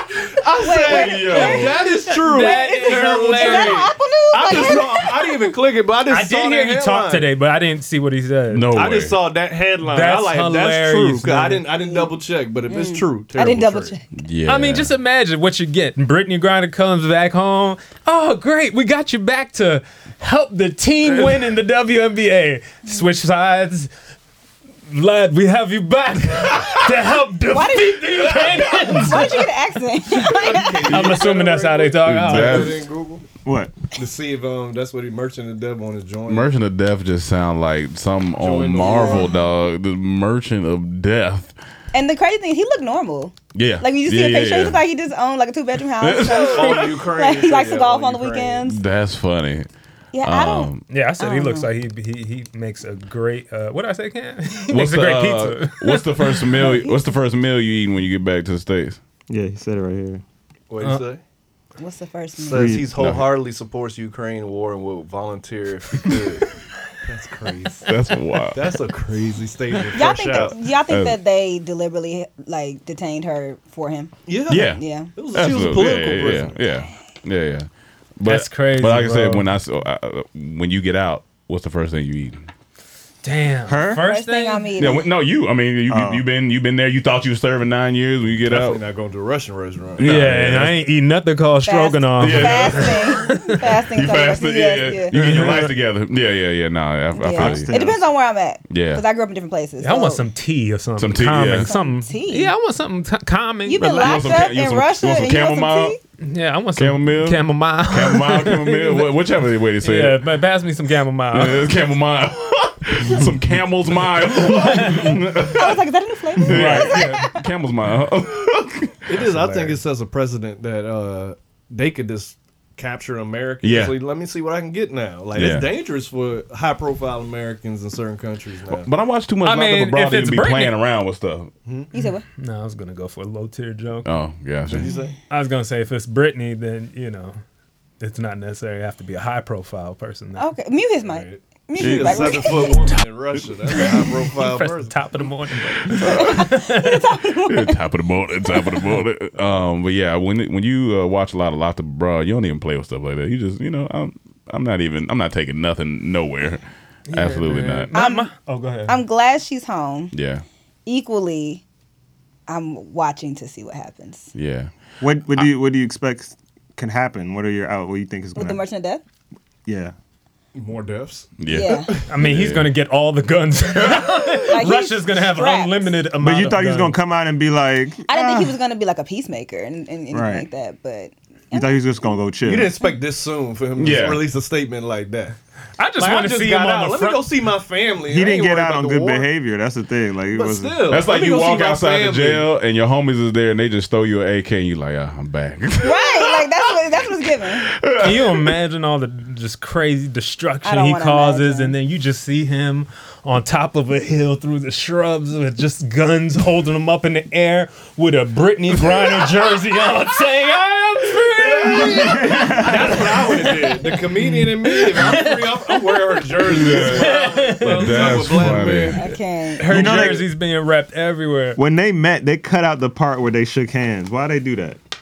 I said, Oh, wait, wait. yo, that is true. That is Terrible hilarious. trade. Apple News? I just saw, I didn't even click it, but I just I saw did that hear you talk headline. today, but I didn't see what he said. No I just saw that headline. That's I like that's hilarious, true. 'cause I man. didn't I didn't double check, but if it's true, Mm. I didn't terrible double trade. check. Yeah. I mean, just imagine what you get. Brittany Griner comes back home. Oh, great. We got you back to help the team win in the WNBA. Switch sides. Vlad, we have you back to help defeat the Ukrainians. Why did you get an accent? I'm assuming that's how they talk. Oh. I don't know. That's- Put it in Google What? to see if um that's what he merchant the devil on his joint. Merchant of Death just sound like something on the Marvel, dog. The Merchant of Death. and the crazy thing, he looked normal. Yeah. Like when you see yeah, a yeah, picture, he yeah. looked like he just owned like a two bedroom house. or some shit. on Ukraine. like he likes yeah, to golf on the Ukraine. weekends. That's funny. Yeah, I don't. Um, Yeah, I said he looks like he he, he makes a great uh, what did I say, Cam? He What's makes a the, great uh, pizza. what's the first meal? What's the first meal you eating when you get back to the states? Yeah, he said it right here. What you say? What's the first name? Says he's wholeheartedly supports Ukraine war and will volunteer if he could. that's crazy. That's wild. That's a crazy statement. Y'all Fresh think out. that, y'all think Oh. that they deliberately like detained her for him? yeah. yeah. Yeah. It was, she was a Absolutely. political yeah, yeah, prisoner. yeah, yeah, yeah, yeah. But, That's crazy, But like I said, bro. when I s- uh, when you get out, what's the first thing you eat? Damn. Her? First thing I'm eating. Yeah, when- no, you. I mean, you Uh. Oh. you been you been there. You thought you were serving nine years when you get Definitely out. not going to a Russian restaurant. Yeah, and I ain't eating nothing called Fast- stroganoff. Yeah. You Fasting. Fasting. fasted. is on the first- Yeah, yes, yeah. You get your life together. Yeah, yeah, yeah. No, I, I Yeah. feel you. It depends on where I'm at. Yeah. Because I grew up in different places. I want so- some tea or something. Some tea, calming, yeah. Something. Some tea. Yeah, I want something t- calming. You've been relax- locked some up ca- you want in some- you Russia want some and you want chamomile? some tea? Yeah, I want some Chamomile? Chamomile. Chamomile, chamomile, wh- whichever way they say yeah, it. but pass me some Uh, chamomile. it's chamomile. Some camel's mile. I was like, is that a new flavor? right. Yeah. Camel's mile. It is. I think it says a precedent that uh, they could just capture Americans. Yeah. Like, let me see what I can get now. Like Yeah. it's dangerous for high profile Americans in certain countries now. but I watch too much I Life of mean, a Broad if to it's be Britney- playing around with stuff. Hmm. You said what? no, I was gonna go for a low tier joke. Oh, gotcha. I was gonna say if it's Britney, then you know, it's not necessarily have to be a high profile person. Now. Okay. Mute his mic. Mute She's a his mic. seven foot woman in Russia. That's a high profile Press the person. top of the morning. Um, Yeah, top of the morning, top of the morning. Um, but yeah, when it- when you uh, watch a lot of lot of bro, you don't even play with stuff like that. You just, you know, I'm I'm not even I'm not taking nothing nowhere. Absolutely not. Not my- oh, go ahead. I'm glad she's home. Yeah, Equally, I'm watching to see what happens. yeah. What what do you what do you expect can happen? What are your out? What do you think is With the going to happen? Merchant of Death? Yeah. More deaths. Yeah. I mean, he's gonna get all the guns. Like, he's Russia's gonna have strapped. unlimited amount. But you of thought he was going guns. to come out and be like, I didn't think he "Ah." was going to be like a peacemaker and, and anything Right. like that, but You thought he was just going to go chill. You didn't expect this soon for him to Yeah. release a statement like that. I just Like, I want to just see him got on out. the Let me front. go see my family. he I ain't didn't get worried out about on the good war. behavior. That's the thing. Like, it But was still, That's let like me you go see walk my outside the family. jail and your homies is there and they just throw you an AK and you like, ah, I'm back. right, like that's what that's what's given. Can you imagine all the just crazy destruction I don't he wanna causes, imagine. and then you just see him on top of a hill through the shrubs with just guns holding him up in the air with a Brittany Griner jersey on, saying, "I am free." That's what I would have did. The comedian in me, if I'm free, I'm, I'm wearing her jersey. That's why I'm- I'm a That's black funny. man. I can't. Her You know they- jersey's being wrapped everywhere. when they met, they cut out the part where they shook hands. Why they do that?